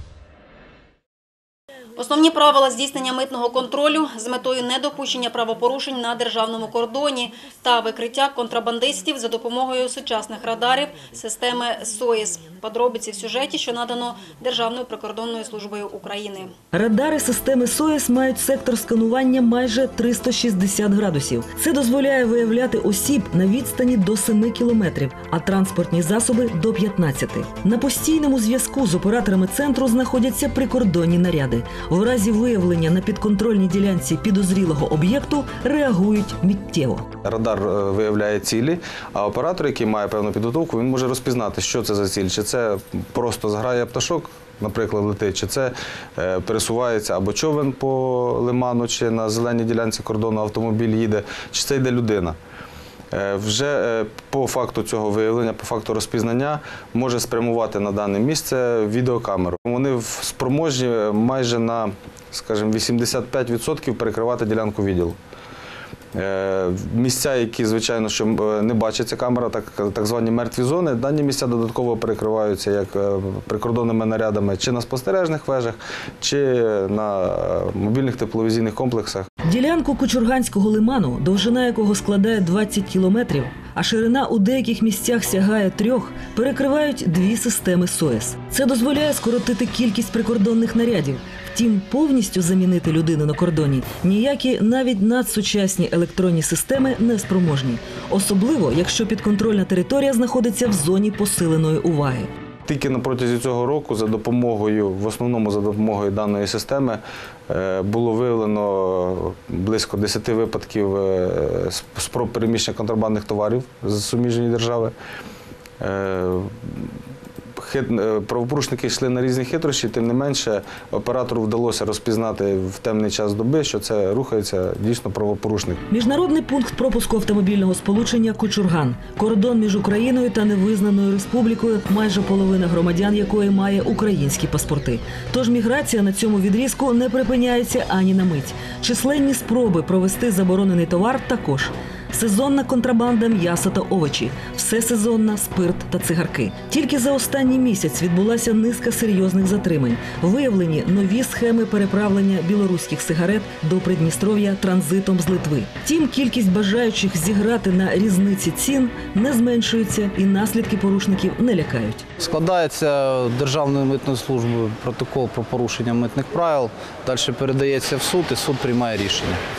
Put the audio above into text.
Основні правила здійснення митного контролю з метою недопущення правопорушень на державному кордоні та викриття контрабандистів за допомогою сучасних радарів системи СОїС. Подробиці в сюжеті, що надано Державною прикордонною службою України. Радари системи СОЄС мають сектор сканування майже 360 градусів. Це дозволяє виявляти осіб на відстані до 7 кілометрів, а транспортні засоби до 15. На постійному зв'язку з операторами центру знаходяться прикордонні наряди. В разі виявлення на підконтрольній ділянці підозрілого об'єкту реагують миттєво. Радар е, виявляє цілі, а оператор, який має певну підготовку, він може розпізнати, що це за ціль. Чи це просто зграє пташок, наприклад, летить, чи це е, пересувається або човен по лиману, чи на зеленій ділянці кордону автомобіль їде, чи це йде людина. Е, Вже е, по факту цього виявлення, по факту розпізнання, може спрямувати на дане місце відеокамеру. Вони спроможні майже на, скажімо, 85% перекривати ділянку відділу. Е, Місця, які, звичайно, що е, не бачиться камера, так, так звані мертві зони, дані місця додатково перекриваються як е, прикордонними нарядами чи на спостережних вежах, чи на мобільних тепловізійних комплексах. Ділянку Кучурганського лиману, довжина якого складає 20 кілометрів, а ширина у деяких місцях сягає трьох, перекривають дві системи СОЕС. Це дозволяє скоротити кількість прикордонних нарядів. Втім, повністю замінити людину на кордоні ніякі навіть надсучасні електронні системи не спроможні, особливо якщо підконтрольна територія знаходиться в зоні посиленої уваги. Тільки на протязі цього року за допомогою, в основному за допомогою даної системи, е, було виявлено близько 10 випадків е, спроб переміщення контрабандних товарів з суміжної держави. Е, Правопорушники йшли на різні хитрощі, тим не менше оператору вдалося розпізнати в темний час доби, що це рухається дійсно правопорушник. Міжнародний пункт пропуску автомобільного сполучення Кочурган. Кордон між Україною та невизнаною республікою, майже половина громадян якої має українські паспорти. Тож міграція на цьому відрізку не припиняється ані на мить. Численні спроби провести заборонений товар також. Сезонна контрабанда м'яса та овочі, все сезонна спирт та цигарки. Тільки за останній місяць відбулася низка серйозних затримань. Виявлені нові схеми переправлення білоруських сигарет до Придністров'я транзитом з Литви. Тім кількість бажаючих зіграти на різниці цін не зменшується, і наслідки порушників не лякають. Складається Державною митною службою протокол про порушення митних правил, далі передається в суд і суд приймає рішення.